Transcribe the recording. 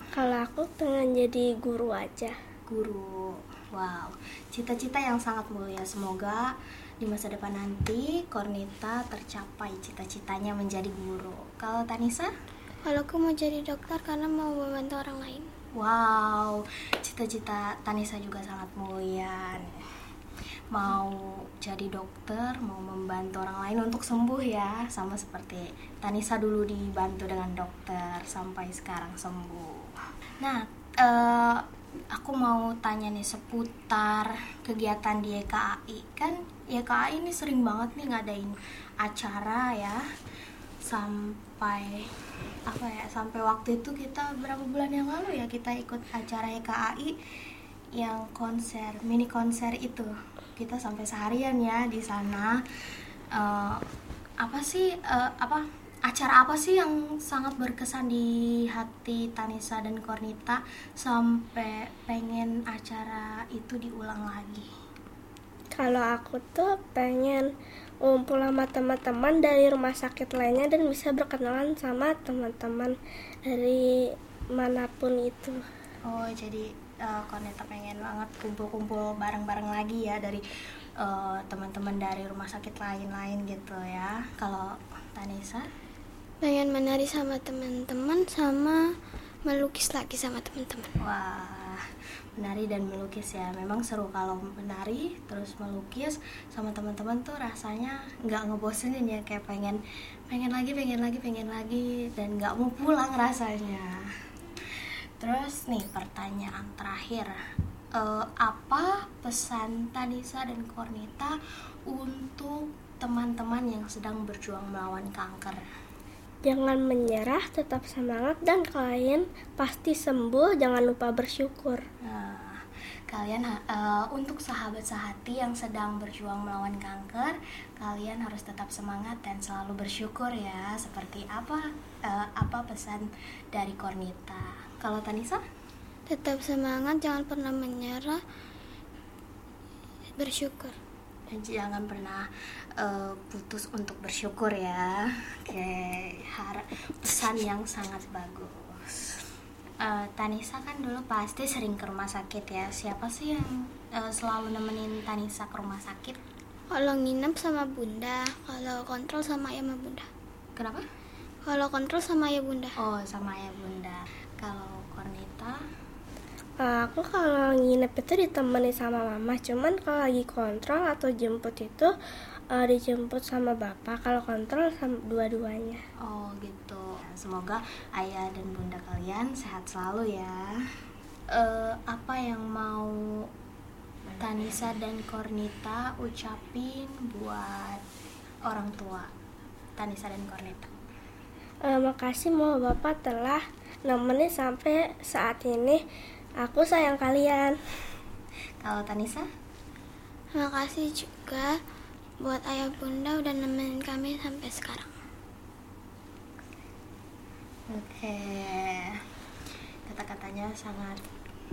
Kalau aku pengen jadi guru aja. Guru. Wow, cita-cita yang sangat mulia. Semoga di masa depan nanti Corneta tercapai cita-citanya menjadi guru. Kalau Tanisa? kalau aku mau jadi dokter karena mau membantu orang lain Wow, cita-cita Tanisa juga sangat mulia. Mau jadi dokter, mau membantu orang lain untuk sembuh ya, sama seperti Tanisa dulu dibantu dengan dokter sampai sekarang sembuh. Nah, eh, aku mau tanya nih seputar kegiatan di YKAI. Kan YKAI ini sering banget nih ngadain acara ya sampai apa ya sampai waktu itu kita berapa bulan yang lalu ya kita ikut acara YKAI yang konser mini konser itu kita sampai seharian ya di sana Eh, apa sih eh, apa acara apa sih yang sangat berkesan di hati Tanisa dan Kornita sampai pengen acara itu diulang lagi Kalau aku tuh pengen ngumpul sama teman-teman dari rumah sakit lainnya dan bisa berkenalan sama teman-teman dari mana pun itu. Oh, jadi eh, Koneta pengen banget kumpul-kumpul bareng-bareng lagi ya dari eh, teman-teman dari rumah sakit lain-lain gitu ya. Kalau Tanisa, pengen menari sama teman-teman sama melukis lagi sama teman-teman wah, menari dan melukis ya. Memang seru kalau menari terus melukis sama teman-teman tuh rasanya nggak ngebosenin ya kayak pengen pengen lagi, pengen lagi, pengen lagi dan nggak mau pulang rasanya. Terus nih pertanyaan terakhir, Eh, apa pesan Tanisa dan Kornita untuk teman-teman yang sedang berjuang melawan kanker? Jangan menyerah, tetap semangat dan kalian pasti sembuh. Jangan lupa bersyukur. Nah, kalian eh, untuk sahabat sehati yang sedang berjuang melawan kanker, kalian harus tetap semangat dan selalu bersyukur ya. Seperti apa eh, apa pesan dari Kornita? Kalau Tanisa? tetap semangat jangan pernah menyerah. Bersyukur. Jangan pernah eh, putus untuk bersyukur ya. Oke har- pesan yang sangat bagus. Eh, Tanisa kan dulu pasti sering ke rumah sakit ya. Siapa sih yang eh, selalu nemenin Tanisa ke rumah sakit? Kalau nginep sama bunda kalau kontrol sama ayah sama bunda. Kenapa? Kalau kontrol sama ayah bunda. Oh sama ya bunda kalau Corneta Eh, aku kalau nginep itu ditemani sama mama. Cuman kalau lagi kontrol atau jemput itu eh, dijemput sama bapak. Kalau kontrol sama dua-duanya. oh gitu semoga ayah dan bunda kalian sehat selalu ya Eh, apa yang mau Tanisa dan Cornita ucapin buat orang tua Tanisa dan Cornita Eh, makasih mau bapak telah nemenin sampai saat ini. Aku sayang kalian. kalau Tanisa? Terima kasih juga buat ayah bunda udah nemenin kami sampai sekarang. Oke. Kata-katanya sangat